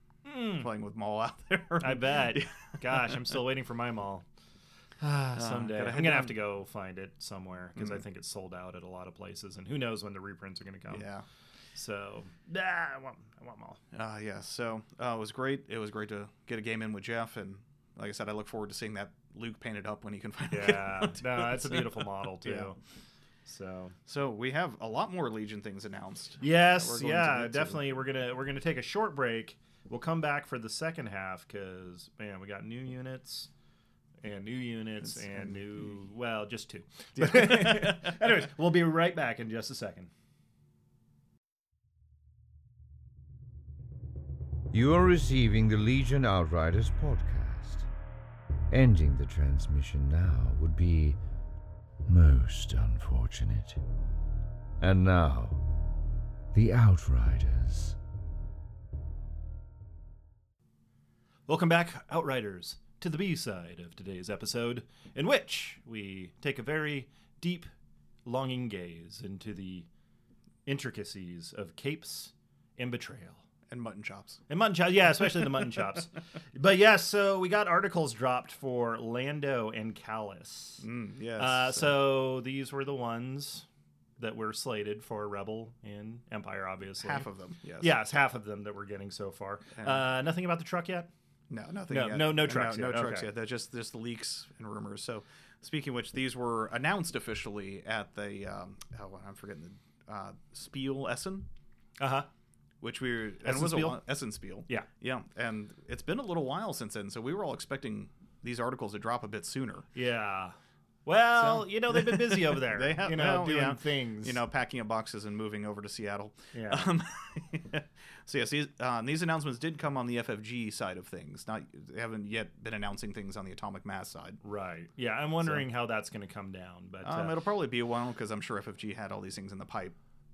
Mm, playing with mall out there. I bet. Yeah. Gosh, I'm still waiting for my mall. Ah, someday gotta I'm head gonna have down. Mm. to go find it somewhere because I think it's sold out at a lot of places, and who knows when the reprints are gonna come. Yeah. So, ah, I want, I want mall. Uh, yeah. So uh, it was great. It was great to get a game in with Jeff, and like I said, I look forward to seeing that Luke painted up when he can finally. get Yeah, no, around to it. that's a beautiful model too. Yeah. So So we have a lot more Legion things announced. Yes, we're going to yeah, get to. definitely. We're gonna we're gonna take a short break. We'll come back for the second half because man, we got new units and new units It's- and new well, just two. Anyways, we'll be right back in just a second. You are receiving the Legion Outriders podcast. Ending the transmission now would be most unfortunate. And now, the Outriders. Welcome back, Outriders, to the B side of today's episode, in which we take a very deep, longing gaze into the intricacies of capes and betrayal. And mutton chops. And mutton chops, yeah, especially the mutton chops. But yeah, so we got articles dropped for Lando and Callus. Mm, yes. Uh, so these were the ones that were slated for Rebel and Empire, obviously. half of them. Yes. yes, half of them that we're getting so far. Uh, nothing about the truck yet. No, nothing. No, yet. no- no trucks No, yet. no trucks Okay. yet. That's just just the leaks and rumors. So, speaking of which, these were announced officially at the um, oh, well, I'm forgetting the uh, Spiel Essen, Uh huh. which we were, and it was a Essenspiel? while- Essenspiel. Yeah. yeah, and it's been a little while since then. So we were all expecting these articles to drop a bit sooner. Yeah. Well, you know they've been busy over there. They have, you know well, doing yeah. things. You know, packing up boxes and moving over to Seattle. Yeah. Um, so yes, these, uh, these announcements did come on the FFG side of things. Not they haven't yet been announcing things on the atomic mass side. Right. Yeah. I'm wondering how that's going to come down, but Um, uh, it'll probably be a while because I'm sure FFG had all these things in the pipe